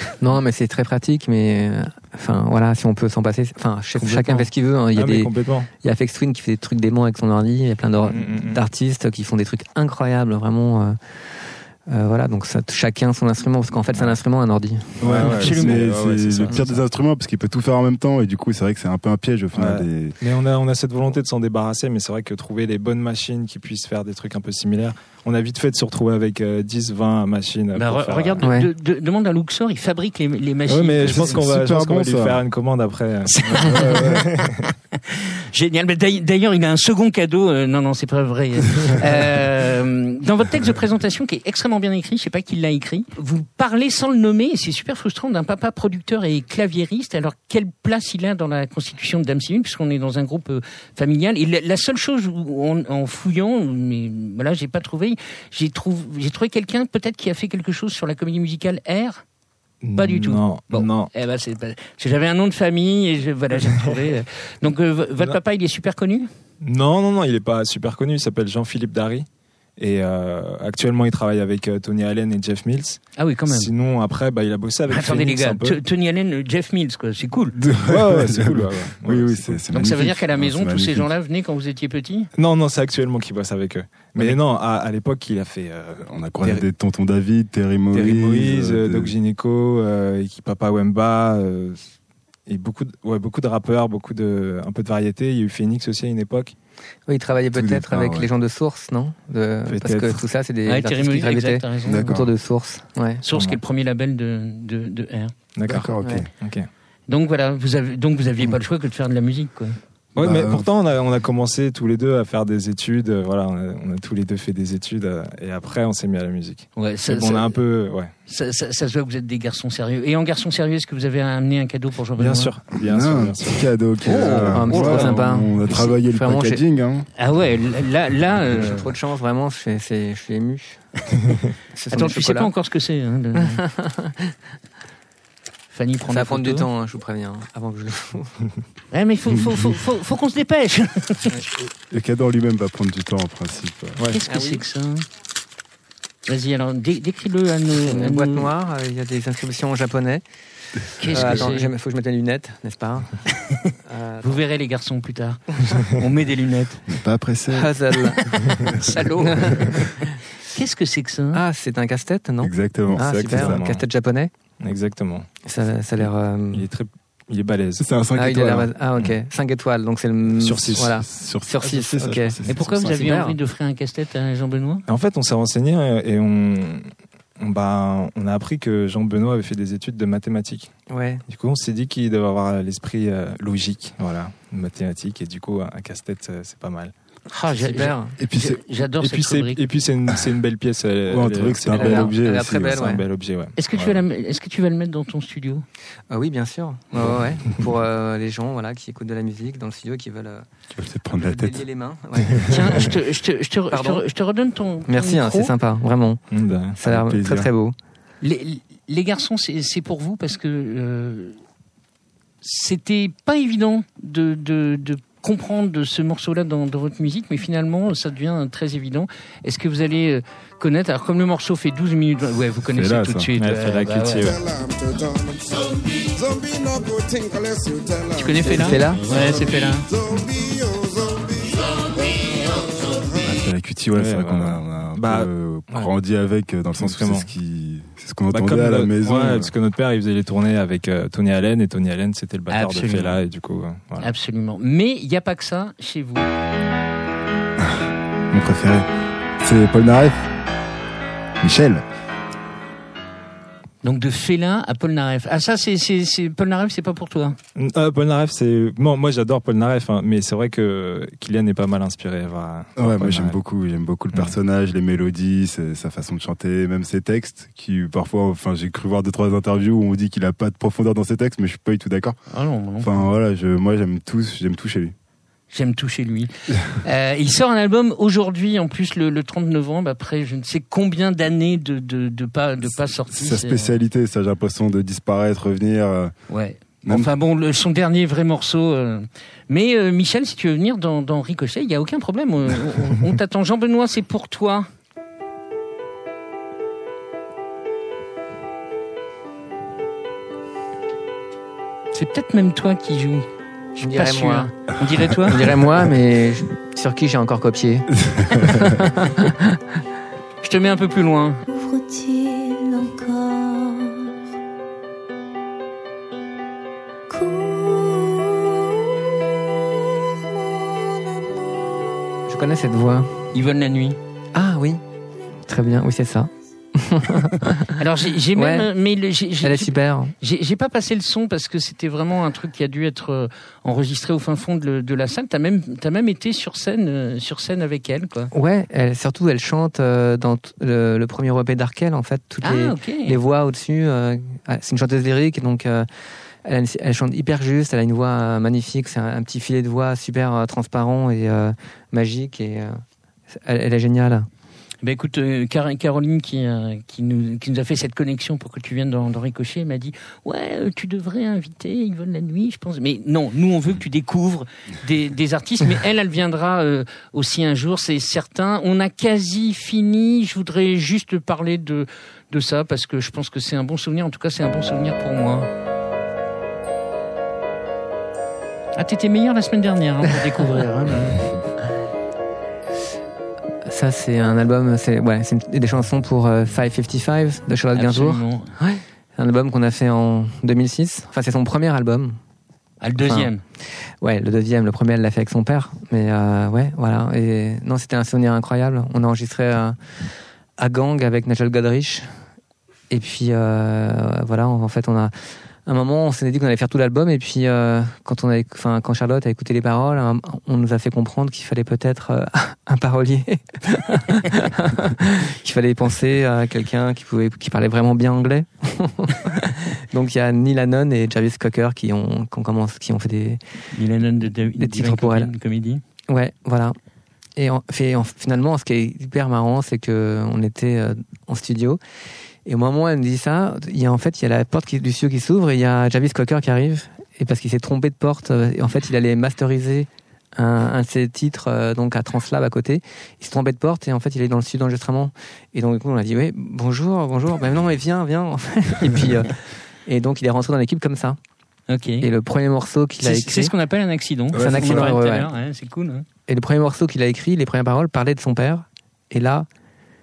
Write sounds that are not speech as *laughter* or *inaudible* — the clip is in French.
Non, mais c'est très pratique, mais euh, enfin voilà, si on peut s'en passer. Enfin, chacun fait ce qu'il veut. hein. Il y a Ah, des, il y a Fex Twin qui fait des trucs démons avec son ordi. Il y a plein Mm, mm, mm. d'artistes qui font des trucs incroyables, vraiment. euh, euh, voilà, donc ça, chacun son instrument, parce qu'en fait, c'est un instrument, un ordi. Ouais, ouais, c'est le ça, pire des instruments parce qu'il peut tout faire en même temps et du coup c'est vrai que c'est un peu un piège au final. Ouais. des- Mais on a, on a cette volonté de s'en débarrasser, mais c'est vrai que trouver les bonnes machines qui puissent faire des trucs un peu similaires, on a vite fait de se retrouver avec euh, 10, 20 machines. Bah, pour re- faire- regarde, Ouais. de- de- demande à Luxor, il fabrique les, les machines. Ouais, mais je pense qu'on va, lui ça. faire une commande après. *laughs* Génial. Mais d'ailleurs- D'ailleurs, il a un second cadeau. Euh, non, non, c'est pas vrai. *laughs* Euh, dans votre texte de présentation, qui est extrêmement bien écrit, je sais pas qui l'a écrit, vous parlez sans le nommer, et c'est super frustrant, d'un papa producteur et claviériste. Alors, quelle place il a dans la constitution de Dame Civile, puisqu'on est dans un groupe euh, familial? Et la, la seule chose, où en, en fouillant, mais voilà, j'ai pas trouvé, j'ai trouvé, quelqu'un peut-être qui a fait quelque chose sur la comédie musicale R? Pas du tout. Non, Bon. non. Eh ben, j'avais un nom de famille et je, voilà, j'ai trouvé. euh. *laughs* Donc, euh, votre Non. papa, il est super connu? Non, non, non, il est pas super connu. Il s'appelle Jean-Philippe Darry. Et euh, actuellement, il travaille avec euh, Tony Allen et Jeff Mills. Ah oui, quand même. Sinon, après, bah, il a bossé avec Attendez les gars, Tony Allen, Jeff Mills, quoi, c'est cool. *laughs* Ouais, ouais, *laughs* c'est cool. ouais, ouais. Oui, oui, c'est c'est cool. Donc ça veut dire qu'à la maison, tous ces gens-là venaient quand vous étiez petit? Non, non, c'est actuellement qu'il bosse avec eux. Mais, mais- non, à, à l'époque, il a fait euh, On a croisé Terry- des tontons David, Terry Moïse, Terry Moïse, Doc Gineco, euh, Papa Wemba, euh, et beaucoup de, ouais, beaucoup de rappeurs, beaucoup de, un peu de variété. Il y a eu Phoenix aussi à une époque. Oui, il travaillait peut-être avec ouais. les gens de Source, non de, Parce que tout ça, c'est des Terry artistes qui gravitaient exact, autour de Source. Ouais. Source qui est le premier label de, de, de R. D'accord, ok. Ouais. Ok. Donc voilà, vous avez, donc vous aviez pas le choix que de faire de la musique, quoi. Ouais, Bah, mais euh, pourtant, on a, on a commencé tous les deux à faire des études. euh, Voilà, on a, on a tous les deux fait des études. euh, et après, on s'est mis à la musique. Ouais, ça, bon, on ça- a un peu, ouais. ça, ça- ça se voit que vous êtes des garçons sérieux. Et en garçon sérieux, est-ce que vous avez amené un cadeau pour Jean-Benoît? Bien sûr, bien sûr, Non, un sûr. petit cadeau. qui est Oh, là. un petit Ouais, sympa. On a travaillé le packaging. Hein. Ah ouais, là, là, euh, J'ai trop de chance, vraiment, je suis, ému. *laughs* Attends, tu sais pas encore ce que c'est. Hein, le- *laughs* Fanny prend Ça va des prendre du temps, hein, je vous préviens, avant que je le Ouais, *laughs* mais il faut, faut, faut, faut, faut qu'on se dépêche. Le cadeau en lui-même va prendre du temps en principe. Ouais. Qu'est-ce que Ah c'est oui. que ça? Vas-y, alors dé- décris-le à nos. Une boîte noire, euh, il y a des inscriptions en japonais. Qu'est-ce Euh, que attends, c'est? il faut que je mette mes lunettes, n'est-ce pas? *laughs* Euh, Vous verrez les garçons plus tard. On met des lunettes. Pas pressé. Puzzle. *laughs* Salaud. Qu'est-ce que c'est que ça? Ah, c'est un casse-tête, non? Exactement. Ah, c'est super, exactement. casse-tête japonais? Exactement. Ça, ça a l'air. euh, Il est très, il est balèze. C'est un 5 Ah, étoiles. hein. ah, ok, 5 étoiles, donc c'est le. Sur six. Voilà. Sur, Sur ah, six, ça, ok. Et pourquoi sur vous aviez envie d'offrir un casse-tête à Jean-Benoît? En fait, on s'est renseigné et on, bah, on a appris que Jean Benoît avait fait des études de mathématiques. Ouais. Du coup, on s'est dit qu'il devait avoir l'esprit euh, logique, voilà, mathématique, et du coup, un casse-tête, euh, c'est pas mal. Ah, j'ai- Super. Et puis c'est. J'adore Et cette puis, c'est, rubrique. et puis c'est une, c'est une belle pièce. elle- Ouais, on elle- trouvait que c'était un bel objet. elle a l'air aussi, très belle, c'est ouais. un bel objet, ouais. Est-ce que, tu vas la- est-ce que tu vas le mettre dans ton studio? Ah oui, bien sûr. Ouais, ouais, ouais. Pour euh, les gens voilà, qui écoutent de la musique dans le studio, qui veulent euh, Tu vas te prendre la tête. les mains. Ouais. *laughs* Tiens, je te, je, te, je, te, je, Pardon te, je te redonne ton. ton Merci, hein, c'est sympa, vraiment. Mm, bah, Ça a l'air très très beau. Les, les garçons, c'est c'est pour vous parce que euh, c'était pas évident de, de, de comprendre de ce morceau-là dans, dans votre musique, mais finalement, ça devient très évident. Est-ce que vous allez euh, connaître Alors, comme le morceau fait 12 minutes, ouais, vous connaissez là, tout de ça. suite. Ouais, ouais, Fela bah Kuti, ouais. ouais. Tu connais Fela? Fela Ouais, c'est Fela. C'est la cutie, ouais, c'est vrai qu'on a, on a un Bah, peu euh, ouais. grandi avec, euh, dans le sens où c'est ce qui, c'est ce qu'on Bah, entendait à la notre- maison. ouais, euh. parce que notre père, il faisait les tournées avec euh, Tony Allen, et Tony Allen, c'était le batteur Absolument. de Fela, et du coup, euh, voilà. Absolument. Mais il n'y a pas que ça chez vous. Mon préféré. C'est Paul Naref. Michel. Donc de Fela à Paul Naref. Ah ça, c'est, c'est, c'est Paul Naref, c'est pas pour toi. Euh, Paul Naref, c'est. Bon, moi, j'adore Paul Naref, hein, mais c'est vrai que Kylian est pas mal inspiré. par- par Ouais, moi j'aime beaucoup, j'aime beaucoup le Ouais. personnage, les mélodies, sa façon de chanter, même ses textes, qui parfois, enfin j'ai cru voir deux trois interviews où on dit qu'il a pas de profondeur dans ses textes, mais je suis pas du tout d'accord. Ah non, non. Enfin voilà, je, moi j'aime tout, j'aime tout chez lui. J'aime tout chez lui. Euh, il sort un album aujourd'hui, en plus le, le 30 novembre, après je ne sais combien d'années de, de, de pas de pas. Sa c'est- spécialité, ça j'ai l'impression de disparaître, revenir. euh, Ouais. Même- Enfin bon, le- son dernier vrai morceau. euh, Mais euh, Michel, si tu veux venir dans, dans Ricochet, il y a aucun problème. On, on- on t'attend. Jean-Benoît, c'est pour toi. C'est peut-être même toi qui joues. Je pas sûr. moi. *laughs* On dirait toi. On dirait moi, mais je- sur qui j'ai encore copié. *laughs* Je te mets un peu plus loin. Ouvre-t-il encore? Cours, mon amour. Je connais cette voix. Yvonne la nuit. Ah oui. Très bien, oui c'est ça. *laughs* Alors j'ai Ouais. même, mais j'ai- Elle est super. J'ai pas passé le son parce que c'était vraiment un truc qui a dû être euh, enregistré au fin fond de, la salle. T'as même, t'as même été sur scène, euh, sur scène avec elle, quoi. Ouais, elle, surtout elle chante euh, dans le, le premier EP d'Arkel en fait, toutes les, Ah, les voix au-dessus. ah, c'est une chanteuse lyrique, donc euh, elle, a une- elle chante hyper juste, elle a une voix magnifique, c'est un, un petit filet de voix super transparent et euh, magique et euh, elle, elle est géniale. Ben écoute, euh, Car- Caroline qui, euh, qui, nous, qui nous a fait cette connexion pour que tu viennes dans, dans Ricochet m'a dit Ouais, euh, tu devrais inviter Yvonne la nuit, je pense. Mais non, nous on veut que tu découvres des, des artistes, mais elle, elle viendra aussi un jour, c'est certain. On a quasi fini. Je voudrais juste parler de, de ça parce que je pense que c'est un bon souvenir. En tout cas, c'est un bon souvenir pour moi. Ah, t'étais meilleur la semaine dernière hein, pour découvrir. hein, Ça c'est un album, c'est ouais, des chansons pour euh, 555 de Charlotte Gainsbourg. C'est un album qu'on a fait en 2006. Enfin c'est son premier album. Ah, le deuxième. Ouais, le deuxième, le premier, elle l'a fait avec son père. Mais euh, ouais, voilà. Et non, c'était un souvenir incroyable. On a enregistré euh, à Gang avec Nigel Godrich. Et puis euh, voilà, en fait, on a un moment, on s'est dit qu'on allait faire tout l'album. Et puis euh, quand on a, enfin, quand Charlotte a écouté les paroles, on nous a fait comprendre qu'il fallait peut-être euh, *laughs* un parolier, *laughs* qu'il fallait penser à quelqu'un qui pouvait, qui parlait vraiment bien anglais. *laughs* Donc il y a Neil Hannon et Jarvis Cocker qui ont, qui ont, commencé- qui ont fait des, Il a de, de, Des titres pour elle. comédie. Ouais, voilà. Et en, fait, en- finalement, ce qui est hyper marrant, c'est que on était euh, en studio. Et au moment où elle me dit ça, il y a en fait, il y a la porte qui, du studio qui s'ouvre et il y a Jarvis Cocker qui arrive. Et parce qu'il s'est trompé de porte, euh, et en fait, il allait masteriser un, un de ses titres euh, donc à Translab à côté. Il s'est trompé de porte et en fait, il est dans le studio d'enregistrement. Et donc, du coup, on a dit, oui, bonjour, bonjour. Ben non, mais viens, viens. *laughs* et puis, euh, et donc, il est rentré dans l'équipe comme ça. Ok. Et le premier morceau qu'il a écrit. c'est ce qu'on appelle un accident. C'est un accident, ouais, C'est cool. hein. Et le premier morceau qu'il a écrit, les premières paroles, parlaient de son père. Et là,